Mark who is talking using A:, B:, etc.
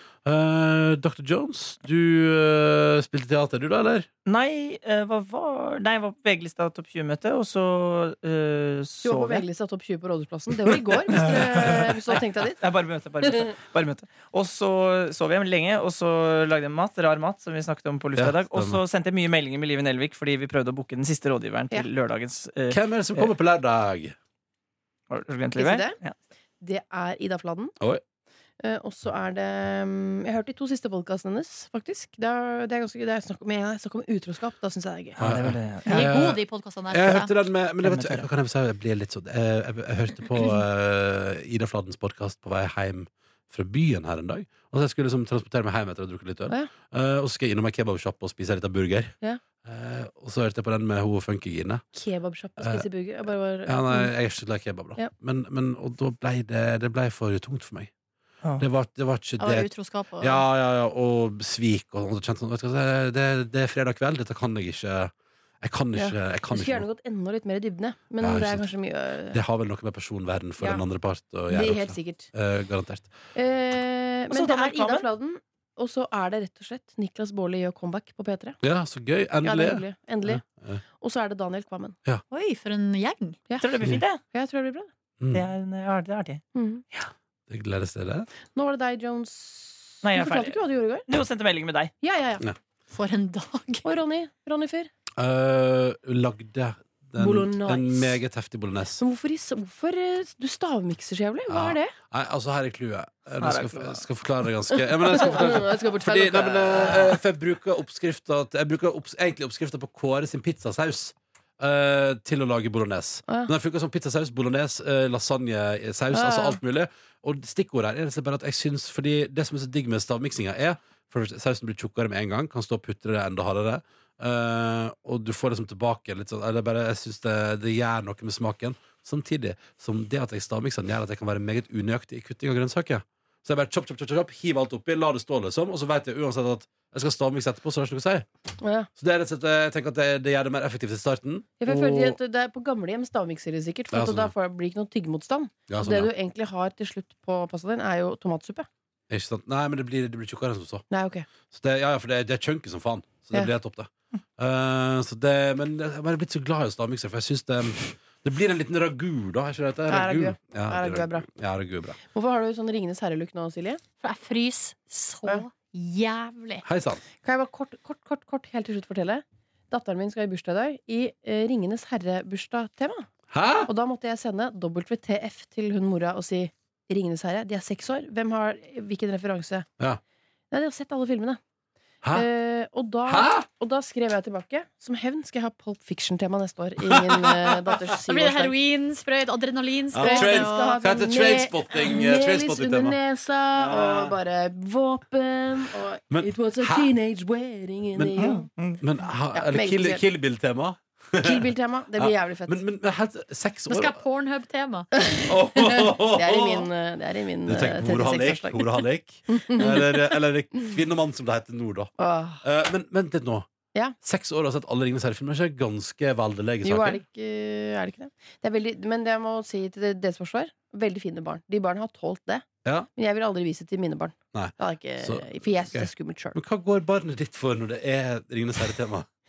A: Eh, Dr. Jones, du eh, spilte teater, du da, eller?
B: Nei, eh, hva var Nei, jeg var på VG-lista topp 20-møte, og så uh,
C: Du var på
B: sov jeg.
C: VG-lista topp 20 på Rådhusplassen. Det var i går, hvis, dere, hvis du hadde tenkt deg dit.
B: Nei, bare møte, bare møte. Bare møte. Og så sov jeg lenge, og så lagde jeg mat, rar mat, som vi snakket om på lufta
A: Ja,
B: i dag. Og
A: stemmer.
B: så sendte jeg mye meldinger med Live Nelvik fordi vi prøvde å booke den siste rådgiveren til lørdagens eh,
A: Hvem er det som kommer på lørdag?
B: Har du glemt
C: Visste
B: Live?
C: det?
B: Ja.
C: Det er Ida Fladen.
A: Oi.
C: Eh, og så er det mm, Jeg har hørt de to siste podkastene hennes, faktisk. Det er, det er ganske gøy. Det er snakk om, men jeg snakker om utroskap. Da syns jeg det er gøy.
B: Ja, det var det.
D: De er gode, de podkastene
A: Eh, Jeg
D: der.
A: hørte den med Men jeg vet,
B: Hvem er det?
A: jeg, kan jeg, si, jeg blir litt sånn eh, jeg, jeg hørte på eh, Ida Fladens podkast på vei hjem fra byen her en dag. Og så jeg skulle liksom transportere meg hjem etter å ha drukket litt øl.
C: Å, ja.
A: Eh, og så skal jeg innom ei kebabsjappe og spise litt av burger.
C: Ja.
A: Eh, og så hørte jeg på den med hun funkygine.
C: Kebabsjappe og spise burger. Jeg bare var,
A: Eh, Ja, nei, jeg er ikke så glad i kebab, da.
C: Mm. Ja.
A: Men, men og da ble det, det ble for tungt for meg.
B: Ja.
A: Det, var, det var ikke
D: Det var
A: det
D: utroskap og
A: Ja, ja, ja, og svik og sånn. og kjente sånn, vet du hva, det, det, det er fredag kveld, dette kan jeg ikke Jeg kan
C: Ja.
A: ikke, jeg
C: jeg
A: kan
C: skulle
A: ikke
C: gjerne
A: noe.
C: gått enda litt mer i dybden, jeg. men
A: Ja,
C: det
A: ikke
C: er
A: sant.
C: kanskje mye øh,
A: Det har vel noe med personverden for
C: Ja.
A: den andre part å
C: Det
A: gjøre.
C: er helt
A: også.
C: sikkert.
A: Eh, garantert.
C: Eh,
B: så
C: men det
B: Danmark
C: er Ida
B: Kamen.
C: Fladen, og så er det rett og slett Niklas Baarli gjør comeback på P3.
A: Ja, så gøy.
C: Ja, det
A: Endelig.
C: er hyggelig. Endelig.
A: Ja, ja.
C: Og så er det Daniel Kvammen.
D: Oi, for en gjeng!
B: Jeg tror det blir fint, jeg.
C: Jeg tror det blir bra.
A: mm.
B: Det er, eh, det er det er artig.
C: Mhm.
A: det gledes til det.
C: Nå var det deg, Jones.
B: Nei, jeg er
C: du fortalte
B: ferdig.
C: ikke hva du gjorde i går.
B: Du sendte melding med deg.
C: Ja, ja, ja.
D: For en dag!
C: Og Ronny. Ronny Fyr.
A: Eh, lagde den,
C: Bolognese.
A: en meget heftig bolognese.
C: Så hvorfor, i s- hvorfor eh, Du stavmikser så jævlig. Hva
A: Ja.
C: er det?
A: Nei, altså, her er clouet. Eh,
B: Her
A: Nå
B: er
A: skal,
B: clouet.
A: jeg skal forklare det ganske ja, men jeg skal forklare det.
C: Jeg skal bort fra
A: Fordi,
C: dette.
A: nei, men, eh, eh, for jeg bruker oppskrifta til- Jeg bruker opps, egentlig oppskrifta på Kåre sin pizzasaus. eh, til å lage bolognese.
C: Å, ja.
A: Den funker som pizzasaus, bolognese, eh, lasagnesaus,
C: Ja, ja.
A: altså alt mulig. Og stikkordet her er rett og slett bare at jeg syns Fordi det som er så digg med stavmiksinga, er for det første, sausen blir tjukkere med en gang, kan stå og putre det enda hardere. eh, og du får liksom tilbake litt sånn eller bare, Jeg syns det, det gjør noe med smaken. Samtidig som det at jeg stavmikser den, gjør at jeg kan være meget unøyaktig i kutting av grønnsaker. Så jeg bare chop, chop, chop, chop, hiv alt oppi, la det stå, liksom, og så vet jeg uansett at jeg skal stavmikse etterpå, så det har ikke noe å si.
C: Ja.
A: Så det er rett og slett, eh, jeg tenker at det, det gjør det mer effektivt i starten.
C: Ja, for jeg føler at det er På gamlehjem stavmikser de sikkert, for
A: Ja,
C: at
A: sånn,
C: da
A: ja.
C: får- blir det ikke noe tyggemotstand.
A: Ja,
C: Så
A: sånn,
C: det du
A: ja.
C: egentlig har til slutt på pasta din, er jo tomatsuppe.
A: Ikke sant? Nei, men det blir, det blir tjukkere enn som så.
C: Nei, ok.
A: så det, ja, ja, for det, det er chunky som faen. Så det
C: Ja.
A: blir helt topp, det. Eh, så det. Men jeg har bare blitt så glad i stavmikser, for jeg syns det Det blir en liten ragu, da. Er ikke det det?
C: Ja, ragu.
A: Ja,
C: Ja,
A: det
C: ragu er bra.
A: Ja, ragu er bra.
C: Hvorfor har du sånn Ringenes herre-look nå, Silje?
D: For jeg fryser så jævlig.
A: Hei sann.
C: Kan jeg bare kort, kort, kort, kort helt til slutt fortelle? Datteren min skal i bursdag i dag, i eh, Ringenes herre-bursdag-tema.
A: Hæ?!
C: Og da måtte jeg sende WTF til hun mora og si Ringenes herre, de er seks år. Hvem har hvilken referanse?
A: Ja.
C: Nei, de har sett alle filmene.
A: Hæ?
C: Eh, og, da,
A: Hæ?!
C: og da skrev jeg tilbake. Som hevn skal jeg ha Pulp Fiction-tema neste år. I min eh, datters
D: Da blir det
C: syvårsdag.
D: heroinsprøyt,
A: Ja,
D: adrenalinsprøyt
A: train-
D: og
A: Hva heter
C: sånn
A: trainspotting? eh,
C: Melis under
A: Trainspotting-tema.
C: nesa og bare våpen og
A: Men-
C: It was a
A: hæ?
C: teenage wedding in
A: Men-
C: the
B: Mm, mm.
A: Men ha,
C: Ja,
A: er det
C: meget
A: Kill,
C: spesielt.
A: kill Bill-tema?
C: Kill Bill-tema. Det blir jævlig fett.
A: Men, men, men helt seks
D: Nå
A: år
D: skal jeg ha pornhub-tema.
C: Det er i min, eh, det er i min
A: Du
C: eh,
A: tenker på hvor han gikk?
C: 36-årsdag.
A: Hvor han gikk. Eller, eller kvinne og mann, som det heter nå, da.
C: Åh.
A: Eh, men vent litt nå.
C: Ja.
A: Seks år og har sett alle Ringenes herre-filmer. Er ikke det ganske veldelege
C: Jo, er
A: saker?
C: det ikke, er det, ikke det? det er veldig, Men det jeg må si til det- deres forsvar, veldig fine barn. De barna har tålt det.
A: Ja.
C: Men jeg vil aldri vise det til mine barn.
A: Nei.
C: Det hadde jeg ikke,
A: Så-
C: for jeg syns
A: ok.
C: det er skummelt sjøl.
A: Men hva går barnet ditt for når det er Ringenes herre-tema?